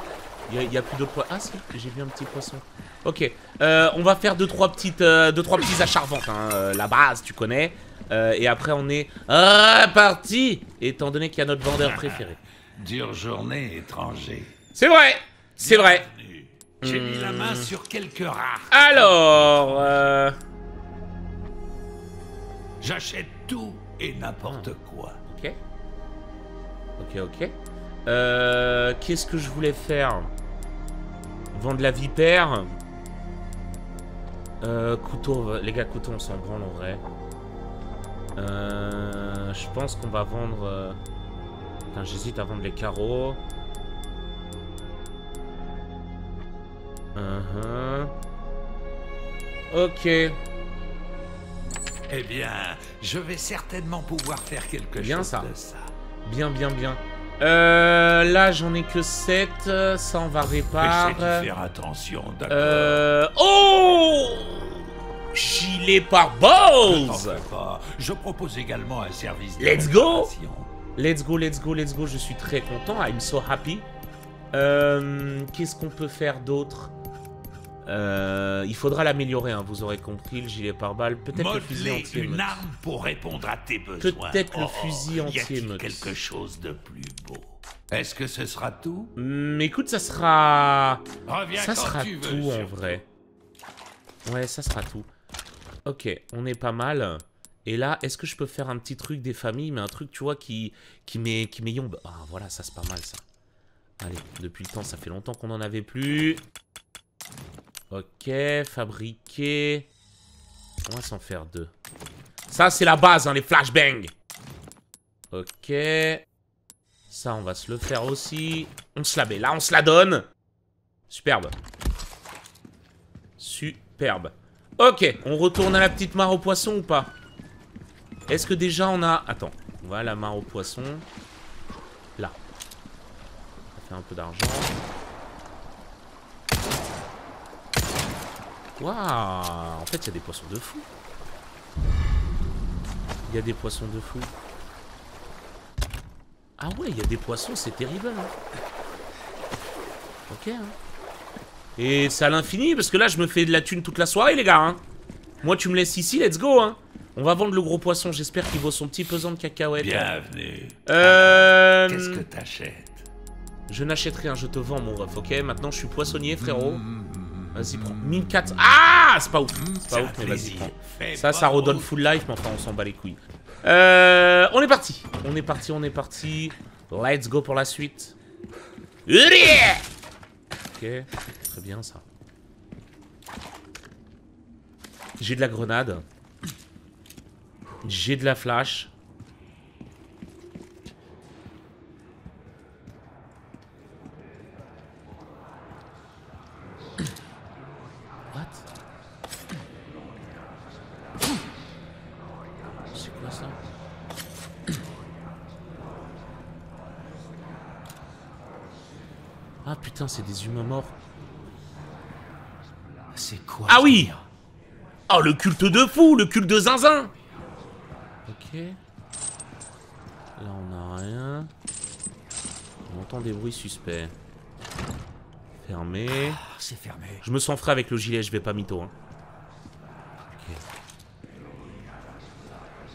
Il y, a plus de poissons. Ah si, j'ai vu un petit poisson. Ok, euh, on va faire deux trois petites, euh, deux trois petits achats reventes. Hein. Euh, la base, tu connais. Euh, et après, on est reparti. Étant donné qu'il y a notre vendeur préféré. Dure journée, étranger. C'est vrai, c'est vrai. J'ai mis la main sur quelques rares. Alors, J'achète tout et n'importe quoi. ok, ok, ok. Qu'est-ce que je voulais faire? Vendre la vipère? Euh, couteau, les gars, couteau, on s'en branle en vrai. Euh, je pense qu'on va vendre. euh, Putain, j'hésite à vendre les carreaux. Uh-huh. Ok. Eh bien, je vais certainement pouvoir faire quelque Bien chose ça. de ça. Bien, bien, bien. Euh, là, j'en ai que 7. Ça, on va réparer. faire attention, d'accord Euh... Oh Gilet par balls. Je propose également un service Let's go. Let's go, let's go, let's go. Je suis très content. I'm so happy. Euh, Qu'est-ce qu'on peut faire d'autre? Euh, Il faudra l'améliorer, hein, vous aurez compris. Le gilet par balles. Peut-être le fusil entier. une arme pour répondre à tes besoins. Peut-être le Oh, fusil y entier, a-t-il meute. quelque chose de plus beau? Est-ce que ce sera tout? Hum, écoute, ça sera... Reviens Ça sera veux, tout en vrai. Ouais, ça sera tout. Ok, on est pas mal. Et là, est-ce que je peux faire un petit truc des familles, mais un truc, tu vois, qui, qui met, qui met yombe? Ah, voilà, ça c'est pas mal, ça. Allez, depuis le temps, ça fait longtemps qu'on en avait plus. Ok, fabriquer. On va s'en faire deux. Ça, c'est la base, hein, les flashbangs. Ok. Ça, on va se le faire aussi. On se la met. Là, on se la donne. Superbe. Superbe. Ok, on retourne à la petite mare aux poissons ou pas Est-ce que déjà on a... Attends, on va à la mare aux poissons. Là. Ça fait un peu d'argent. Waouh En fait, il y a des poissons de fou. Il y a des poissons de fou. Ah ouais, il y a des poissons, c'est terrible. Hein. Ok. Hein. Et c'est à l'infini, parce que là, je me fais de la thune toute la soirée, les gars. Hein. Moi, tu me laisses ici, let's go. Hein. On va vendre le gros poisson, j'espère qu'il vaut son petit pesant de cacahuètes. Bienvenue. Euh... Qu'est-ce que t'achètes? Je n'achète rien, je te vends, mon ref, ok? Maintenant, je suis poissonnier, frérot. Vas-y, prends. 1400. Ah C'est pas ouf. C'est pas ouf, mais vas-y, prends. Ça, ça redonne full life, mais enfin, on s'en bat les couilles. Euh, on est parti. On est parti, on est parti. Let's go pour la suite. Ok, bien ça. J'ai de la grenade. J'ai de la flash. Ah putain, c'est des humains morts. Ah oui Oh, le culte de fou, le culte de zinzin Ok. Là, on a rien. On entend des bruits suspects. Fermé. Ah, c'est fermé. Je me sens frais avec le gilet, je vais pas mytho. Hein.